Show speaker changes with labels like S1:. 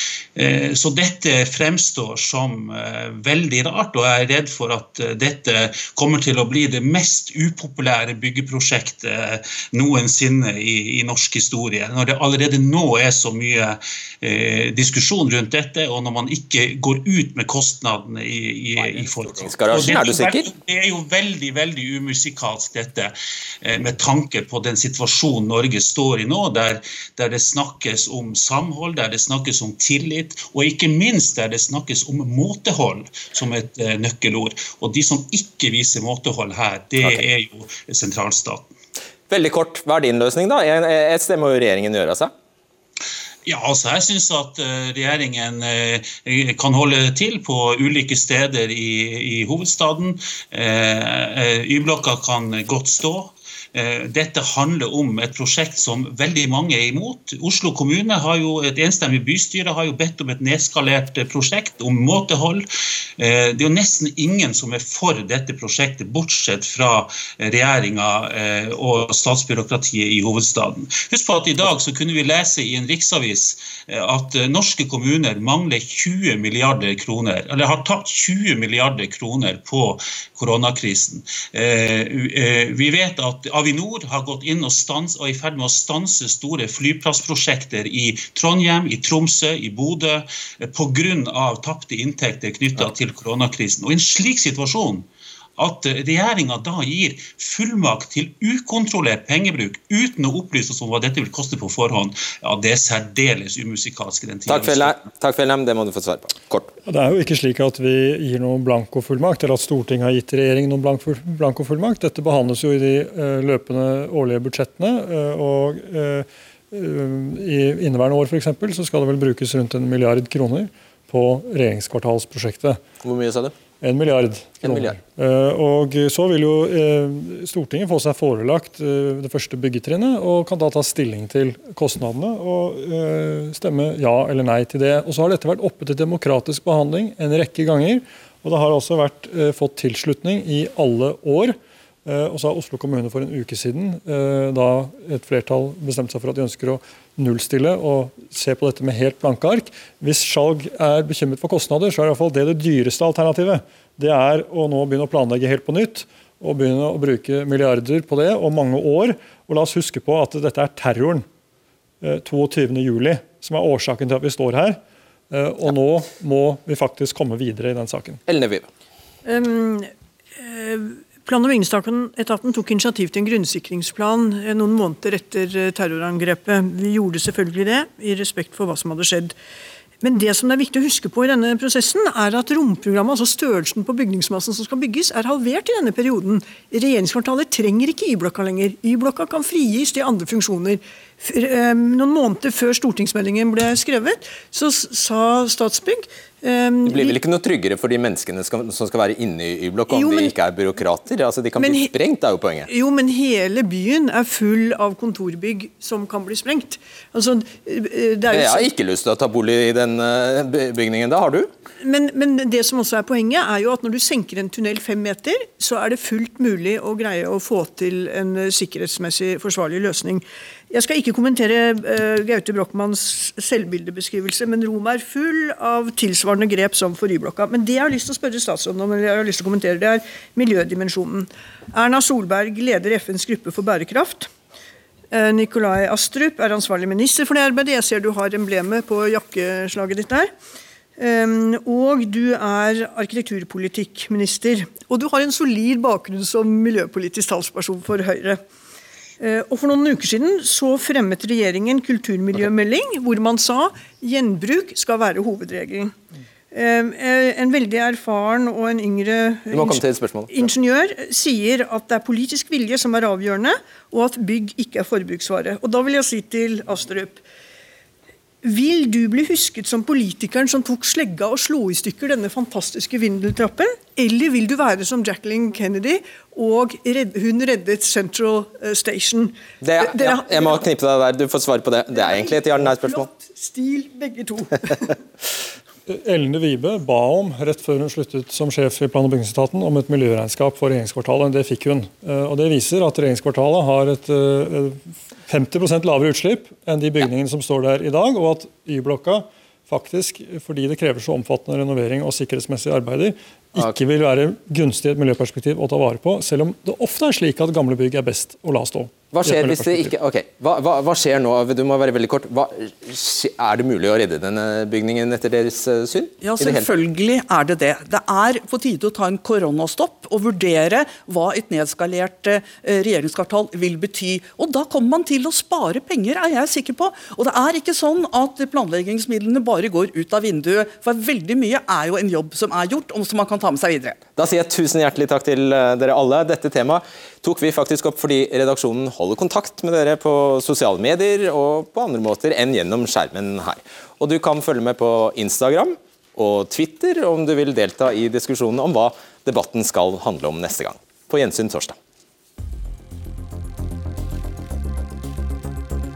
S1: Uh, så dette fremstår som veldig rart, og jeg er redd for at dette kommer til å bli det mest upopulære byggeprosjektet noensinne i, i norsk historie. Når det allerede nå er så mye eh, diskusjon rundt dette, og når man ikke går ut med kostnadene i, i, i forkant.
S2: Stortingsgarasjen, er?
S1: Det er jo veldig veldig umusikalsk dette, eh, med tanke på den situasjonen Norge står i nå, der, der det snakkes om samhold, der det snakkes om tillit, og ikke minst der det snakkes om måtehold som et eh, nøkkelord. Og de som ikke viser måtehold her, det er jo sentralstaten.
S2: Veldig kort, hva er din løsning, da? Et sted må jo regjeringen gjøre seg.
S1: Ja, altså Jeg syns at uh, regjeringen uh, kan holde til på ulike steder i, i hovedstaden. Uh, Y-blokka kan godt stå. Eh, dette handler om et prosjekt som veldig mange er imot. Oslo kommune har jo, et enstemmig bystyre har jo bedt om et nedskalert eh, prosjekt om måtehold. Eh, det er jo nesten ingen som er for dette prosjektet, bortsett fra regjeringa og statsbyråkratiet i hovedstaden. Husk på at I dag så kunne vi lese i en riksavis at norske kommuner mangler 20 milliarder kroner, eller har tapt 20 milliarder kroner på koronakrisen. Vi vet at Avinor har gått inn og, stans, og er i ferd med å stanse store flyplassprosjekter i Trondheim, i Tromsø, i Bodø eh, pga. tapte inntekter knytta til koronakrisen. Og I en slik situasjon at regjeringa da gir fullmakt til ukontrollert pengebruk uten å opplyse oss om hva dette vil koste på forhånd, ja, det er særdeles umusikalsk. den tiden.
S2: Takk for Fellem, det må du få svar på. Kort.
S3: Det er jo ikke slik at vi gir noen blankofullmakt, eller at Stortinget har gitt regjeringen noen blankofullmakt. Dette behandles jo i de uh, løpende årlige budsjettene. Uh, og uh, i inneværende år for eksempel, så skal det vel brukes rundt en milliard kroner på regjeringskvartalsprosjektet.
S2: Hvor mye sa du?
S3: En milliard.
S2: En milliard.
S3: Uh, og så vil jo uh, Stortinget få seg forelagt uh, det første byggetrinnet, og kan da ta stilling til kostnadene og stemme ja eller nei til det. Og Så har dette vært oppe til demokratisk behandling en rekke ganger. Og det har også vært, fått tilslutning i alle år. Og så har Oslo kommune for en uke siden da et flertall bestemte seg for at de ønsker å nullstille og se på dette med helt blanke ark. Hvis Skjalg er bekymret for kostnader, så er det i hvert fall det det dyreste alternativet det er å nå begynne å planlegge helt på nytt og begynne å bruke milliarder på det og mange år. Og la oss huske på at dette er terroren 22.07 eh, som er årsaken til at vi står her. Eh, og nå må vi faktisk komme videre i den saken.
S2: Ellen Vive. Um,
S4: uh, Plan- og bygningsetaten tok initiativ til en grunnsikringsplan noen måneder etter terrorangrepet. Vi gjorde selvfølgelig det, i respekt for hva som hadde skjedd. Men det som det er viktig å huske på i denne prosessen, er at romprogrammet, altså størrelsen på bygningsmassen som skal bygges, er halvert i denne perioden. Regjeringskvartalet trenger ikke Y-blokka lenger. Y-blokka kan frigis til andre funksjoner. Noen måneder før stortingsmeldingen ble skrevet, så sa Statsbygg
S2: det blir vel ikke noe tryggere for de menneskene som skal være inne i Y-blokk, om jo, men, de ikke er byråkrater? Altså, de kan men, bli sprengt, er jo poenget.
S4: Jo, men hele byen er full av kontorbygg som kan bli sprengt. Altså,
S2: det er jo... Jeg har ikke lyst til å ta bolig i den eh, bygningen, da har du?
S4: Men, men, det som også er poenget, er jo at når du senker en tunnel fem meter, så er det fullt mulig å greie å få til en eh, sikkerhetsmessig forsvarlig løsning. Jeg skal ikke kommentere Gaute Brochmanns selvbildebeskrivelse, men Rom er full av tilsvarende grep som for Y-blokka. Men det jeg har lyst til å spørre statsråden om, eller jeg har lyst til å kommentere, det er miljødimensjonen. Erna Solberg leder FNs gruppe for bærekraft. Uh, Nikolai Astrup er ansvarlig minister for det arbeidet. Jeg ser du har emblemet på jakkeslaget ditt der. Um, og du er arkitekturpolitikkminister. Og du har en solid bakgrunn som miljøpolitisk talsperson for Høyre. Eh, og For noen uker siden så fremmet regjeringen kulturmiljømelding hvor man sa gjenbruk skal være hovedregelen. Eh, en veldig erfaren og en yngre ingeniør sier at det er politisk vilje som er avgjørende, og at bygg ikke er forbruksvare. Og Da vil jeg si til Astrup vil du bli husket som politikeren som tok slegga og slo i stykker denne fantastiske vindeltrappen? Eller vil du være som Jacqueline Kennedy og redd, hun reddet Central eh, Station?
S2: Det, ja, jeg må knippe deg der, du får svare på det. Det er egentlig et ja-nei-spørsmål.
S4: Stil, begge to.
S3: Ellen Vibe ba om, rett før hun sluttet som sjef i plan- og bygningsetaten, om et miljøregnskap for regjeringskvartalet. Det fikk hun. Eh, og Det viser at regjeringskvartalet har et 50 eh, lavere utslipp enn de bygningene som står der i dag, og at Y-blokka faktisk, fordi det krever så omfattende renovering og sikkerhetsmessige arbeider, ikke vil være gunstig i et miljøperspektiv å ta vare på, selv om det ofte er slik at gamle bygg er best å la stå.
S2: Hva skjer hvis det ikke Ok, hva, hva, hva, skjer nå? Du må være veldig kort. Hva, er det mulig å redde denne bygningen etter deres uh, syn?
S5: Ja, selvfølgelig er det det. Det er på tide å ta en koronastopp og vurdere hva et nedskalert uh, regjeringskvartal vil bety. Og Da kommer man til å spare penger, er jeg sikker på. Og det er ikke sånn at planleggingsmidlene bare går ut av vinduet. For veldig mye er jo en jobb som er gjort, og som man kan ta med seg videre.
S2: Da sier jeg tusen hjertelig takk til uh, dere alle. Dette temaet tok vi faktisk opp fordi redaksjonen holder kontakt med dere på sosiale medier og på andre måter enn gjennom skjermen her. Og du kan følge med på Instagram og Twitter om du vil delta i diskusjonen om hva debatten skal handle om neste gang. På gjensyn torsdag.